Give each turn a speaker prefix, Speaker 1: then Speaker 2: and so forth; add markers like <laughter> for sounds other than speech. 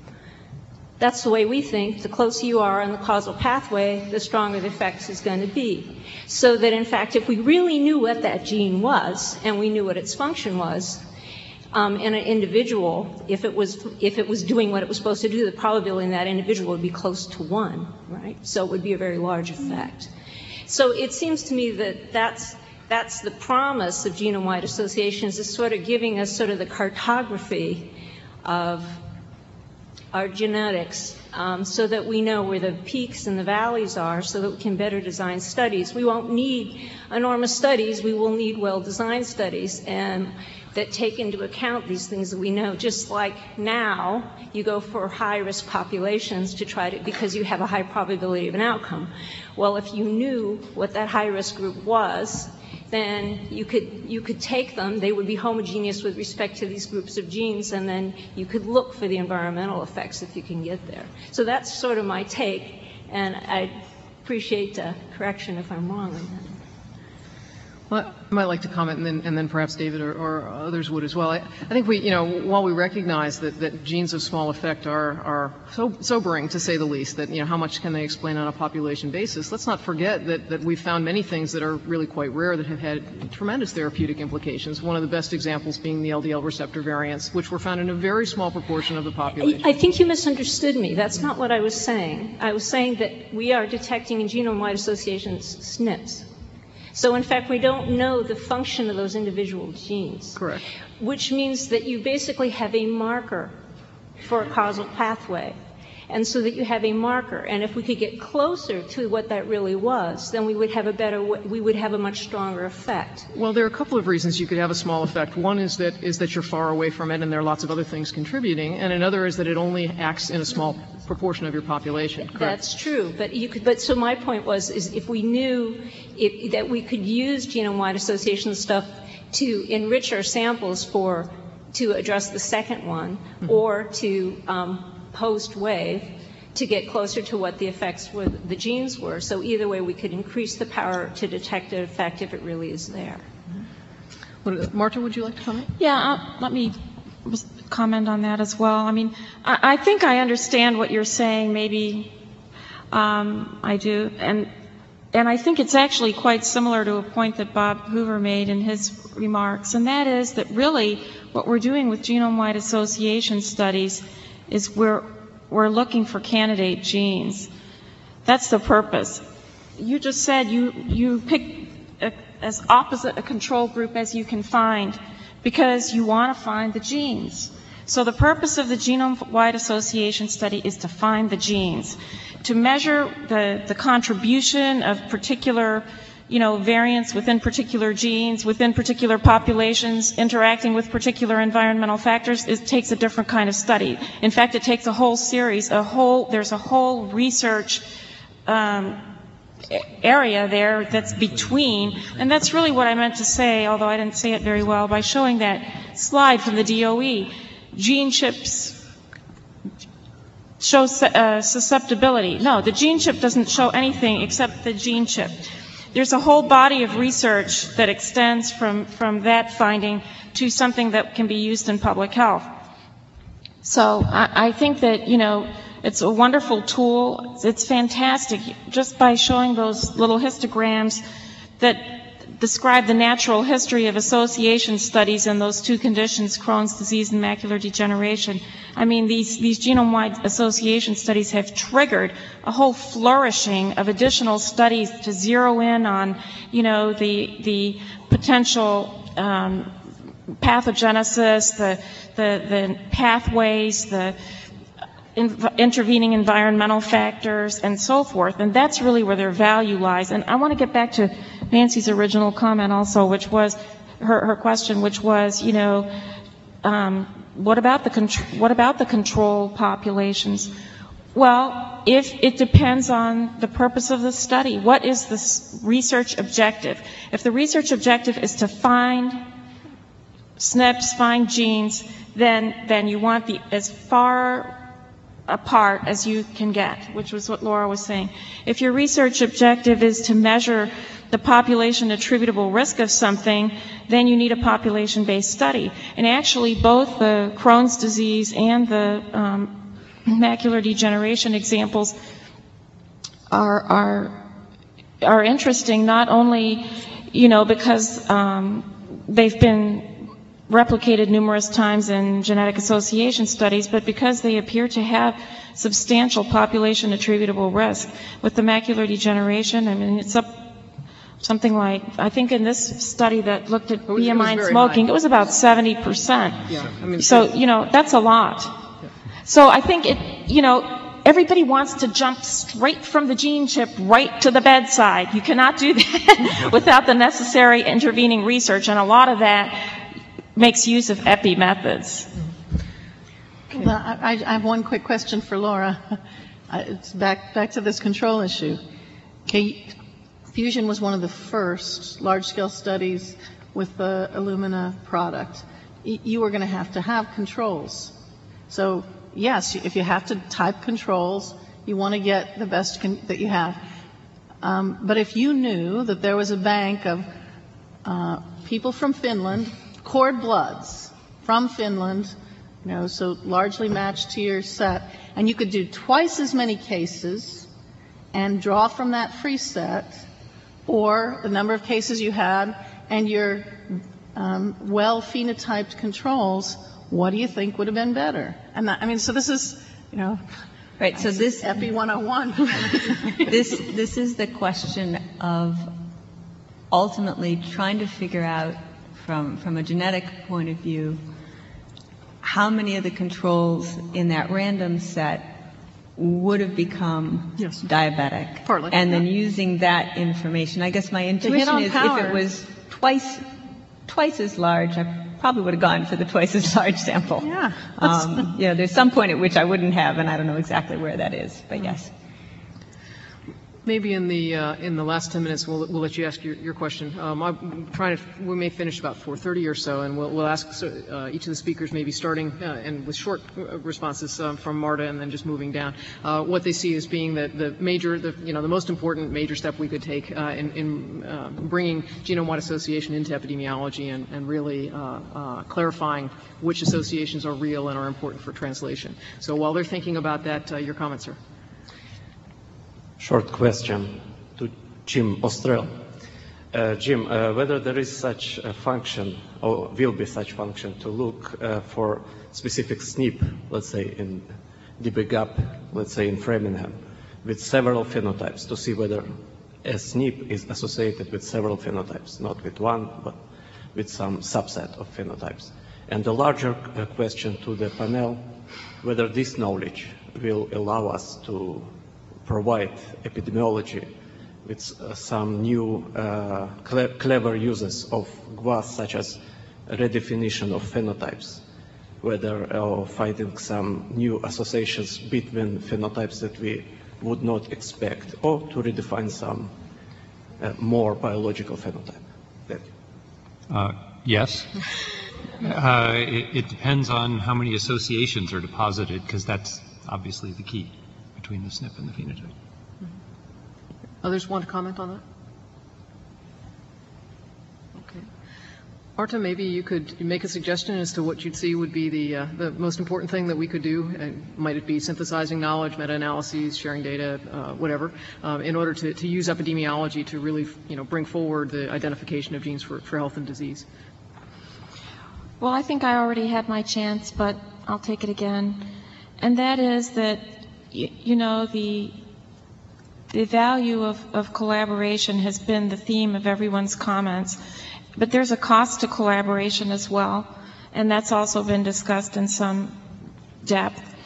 Speaker 1: That's the way we think. The closer you are on the causal pathway, the stronger the effects is going to be. So that in fact, if we really knew what that gene was and we knew what its function was, um, in an individual, if it was if it was doing what it was supposed to do, the probability in that individual would be close to one, right? So it would be a very large effect. So it seems to me that that's that's the promise of genome-wide associations is sort of giving us sort of the cartography of our genetics um, so that we know where the peaks and the valleys are so that we can better design studies. We won't need enormous studies, we will need well-designed studies and that take into account these things that we know. Just like now, you go for high-risk populations to try to, because you have a high probability of an outcome. Well, if you knew what that high-risk group was, then you could, you could take them, they would be homogeneous with respect to these groups of genes, and then you could look for the environmental effects if you can get there. So that's sort of my take, and I appreciate correction if I'm wrong on that.
Speaker 2: Well, I might like to comment, and then, and then perhaps David or, or others would as well. I, I, think we, you know, while we recognize that, that genes of small effect are, are so sobering, to say the least, that, you know, how much can they explain on a population basis, let's not forget that, that we've found many things that are really quite rare that have had tremendous therapeutic implications. One of the best examples being the LDL receptor variants, which were found in a very small proportion of the population.
Speaker 1: I, think you misunderstood me. That's not what I was saying. I was saying that we are detecting in genome-wide associations SNPs. So in fact, we don't know the function of those individual genes.
Speaker 2: Correct.
Speaker 1: Which means that you basically have a marker for a causal pathway and so that you have a marker. And if we could get closer to what that really was, then we would have a better, we would have a much stronger effect.
Speaker 2: Well, there are a couple of reasons you could have a small effect. One is that is that you're far away from it, and there are lots of other things contributing. And another is that it only acts in a small proportion of your population. Correct?
Speaker 1: That's true. But you could. But so my point was, is if we knew if, that we could use genome-wide association stuff to enrich our samples for to address the second one, mm-hmm. or to um, post wave to get closer to what the effects were, the genes were. So either way, we could increase the power to detect an effect if it really is there.
Speaker 2: Marta, would you like to comment?
Speaker 3: Yeah, uh, let me comment on that as well. I mean, I, I think I understand what you're saying. Maybe um, I do, and and I think it's actually quite similar to a point that Bob Hoover made in his remarks, and that is that really what we're doing with genome-wide association studies is we're, we're looking for candidate genes. That's the purpose. You just said you, you pick a, as opposite a control group as you can find because you want to find the genes. So the purpose of the genome-wide association study is to find the genes, to measure the, the contribution of particular you know, variants within particular genes, within particular populations, interacting with particular environmental factors, it takes a different kind of study. In fact, it takes a whole series, a whole, there's a whole research um, area there that's between, and that's really what I meant to say, although I didn't say it very well, by showing that slide from the DOE. Gene chips show uh, susceptibility. No, the gene chip doesn't show anything except the gene chip. There's a whole body of research that extends from, from that finding to something that can be used in public health. So I, I think that, you know, it's a wonderful tool. It's fantastic just by showing those little histograms that describe the natural history of association studies in those two conditions, Crohn's disease and macular degeneration. I mean, these, these genome-wide association studies have triggered a whole flourishing of additional studies to zero in on, you know, the, the potential um, pathogenesis, the, the, the pathways, the in, intervening environmental factors, and so forth. And that's really where their value lies. And I want to get back to Nancy's original comment also, which was her, her question, which was, you know, um, what about the what about the control populations? Well, if it depends on the purpose of the study. What is the research objective? If the research objective is to find SNPs, find genes, then, then you want the, as far apart as you can get, which was what Laura was saying. If your research objective is to measure the population attributable risk of something, then you need a population-based study. And actually, both the Crohn's disease and the um, macular degeneration examples are, are, are interesting, not only, you know, because um, they've been replicated numerous times in genetic association studies, but because they appear to have substantial population attributable risk. With the macular degeneration, I mean, it's up something like, I think in this study that looked at
Speaker 2: was- it was
Speaker 3: BMI and
Speaker 2: very
Speaker 3: smoking,
Speaker 2: high.
Speaker 3: it was about 70%.
Speaker 2: Yeah, I mean,
Speaker 3: So, you know, that's a lot. So I think it, you know, everybody wants to jump straight from the gene chip right to the bedside. You cannot do that <laughs> without the necessary intervening research, and a lot of that makes use of epi methods.
Speaker 4: Well, I, I have one quick question for Laura. <laughs> Uh, It's back, back to this control issue. Okay, Fusion was one of the first large-scale studies with the Illumina product. You were going to have to have controls. So, yes, if you have to type controls, you want to get the best that you have. Um, But if you knew that there was a bank of uh, people from Finland, cord bloods from Finland, you know, so largely matched to your set, and you could do twice as many cases and draw from that free set, or the number of cases you had and your um, well phenotyped controls, what do you think would have been better? And that, I mean, so this is, you know,
Speaker 5: Right, so this,
Speaker 4: Epi 101. <laughs>
Speaker 5: this, this is the question of ultimately trying to figure out from, from a genetic point of view, how many of the controls in that random set would have become
Speaker 2: Yes.
Speaker 5: diabetic.
Speaker 2: Partly,
Speaker 5: And then
Speaker 2: yeah.
Speaker 5: using that information, I guess my intuition
Speaker 4: on
Speaker 5: is if it was twice, twice as large, I probably would have gone for the twice as large sample.
Speaker 4: Yeah.
Speaker 5: Um, you know, there's some point at which I wouldn't have, and I don't know exactly where that is, but yes.
Speaker 2: Maybe in the, uh, in the last 10 minutes, we'll, we'll let you ask your, your question. Um, I'm trying to, we may finish about 4:30 or so, and we'll, we'll ask so, uh, each of the speakers, maybe starting, uh, and with short uh, responses um, from Marta and then just moving down, uh, what they see as being the, the major, the, you know, the most important major step we could take uh, in, in bringing genome-wide association into epidemiology and, and really clarifying which associations are real and are important for translation. So while they're thinking about that, your comments, sir.
Speaker 6: Short question to Jim Ostell. Uh, Jim, uh, whether there is such a function or will be such function to look uh, for specific SNP, let's say in dbGaP, let's say in Framingham, with several phenotypes to see whether a SNP is associated with several phenotypes, not with one, but with some subset of phenotypes. And the larger uh, question to the panel, whether this knowledge will allow us to provide epidemiology with uh, some new uh, cle- clever uses of GWAS, such as redefinition of phenotypes, whether uh, finding some new associations between phenotypes that we would not expect, or to redefine some uh, more biological phenotype. Thank you.
Speaker 7: Uh, Yes. <laughs> Uh, It it depends on how many associations are deposited, because that's obviously the key between the SNP and the phenotype.
Speaker 2: Others want to comment on that? Okay. Marta, maybe you could make a suggestion as to what you'd see would be the, uh, the most important thing that we could do. And might it be synthesizing knowledge, meta-analyses, sharing data, uh, whatever, um, in order to, to use epidemiology to really, you know, bring forward the identification of genes for, for health and disease?
Speaker 3: Well, I think I already had my chance, but I'll take it again. And that is that, y- you know, the, the value of, of collaboration has been the theme of everyone's comments. But there's a cost to collaboration as well, and that's also been discussed in some depth.